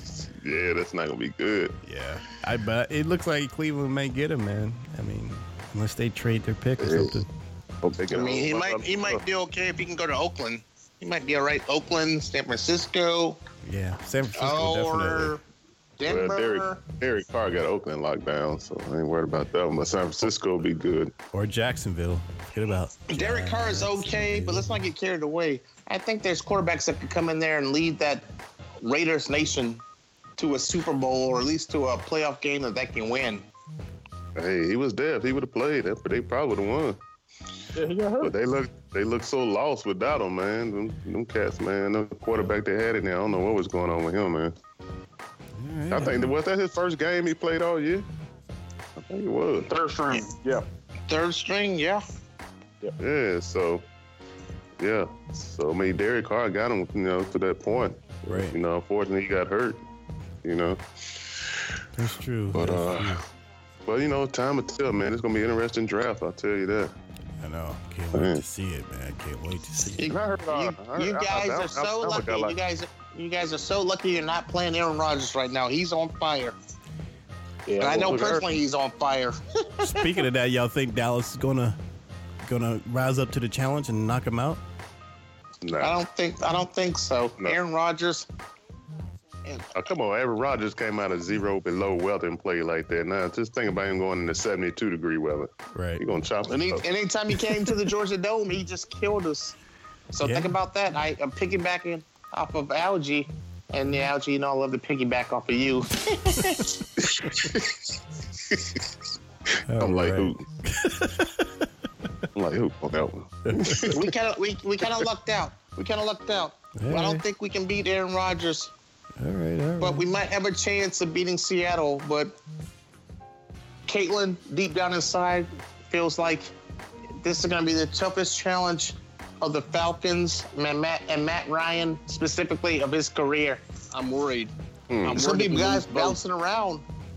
Yeah, that's not gonna be good. Yeah, I bet it looks like Cleveland may get him, man. I mean, unless they trade their pick or something. Hope they I can mean, he hold my- might he might be okay if he can go to Oakland. He might be all right. Oakland, San Francisco, Yeah, San Francisco or Denver. Well, Derek, Derek Carr got Oakland locked down, so I ain't worried about that. one. But San Francisco will be good. definitely, or Jacksonville. Forget about Derek Carr is okay, but let's not get carried away. I think there's quarterbacks that could come in there and lead that Raiders nation to a Super Bowl or at least to a playoff game that they can win. Hey, he was there. If he would have played, that- they probably would have won. Yeah, he got But hurt. they look they look so lost without him, man. Them, them cats, man. The quarterback they had in there, I don't know what was going on with him, man. I think was that his first game he played all year. I think it was. Third string. Yeah. Third string, yeah. Yeah, so yeah, so I mean, Derek Carr got him, you know, to that point. Right. You know, unfortunately, he got hurt. You know, That's true. but That's uh, true. but you know, time will tell, man. It's gonna be an interesting draft. I'll tell you that. I know. Can't wait to man. see it, man. Can't wait to see it. You, I heard, uh, I heard- you I- I- guys I- I- are so I got lucky. like- You guys, you guys are so lucky. You're not playing Aaron Rodgers right now. He's on fire. Yeah. And I know look, Aaron- personally he's on fire. Speaking of that, y'all think Dallas is gonna gonna rise up to the challenge and knock him out? I Nah. don't think. I don't think so. No. Aaron Rodgers. Oh, come on, Aaron Rodgers came out of zero below weather and played like that. Now just think about him going into seventy-two degree weather. Right. He gonna chop And it he, up. anytime he came to the Georgia Dome, he just killed us. So Yeah. think about that. I, I'm piggybacking off of algae, and the algae, you know, I love to piggyback off of you. Oh, I'm like who? I'm like who on that one? we kind of we, we kind of lucked out. We kind of lucked out. I Hey. don't think we can beat Aaron Rodgers, All right. All right. but we Mm-hmm. might have a chance of beating Seattle. But Caitlin, deep down inside, feels like this is going to be the toughest challenge of the Falcons and Matt, and Matt Ryan specifically of his career. I'm worried. Hmm. Some people guys bouncing around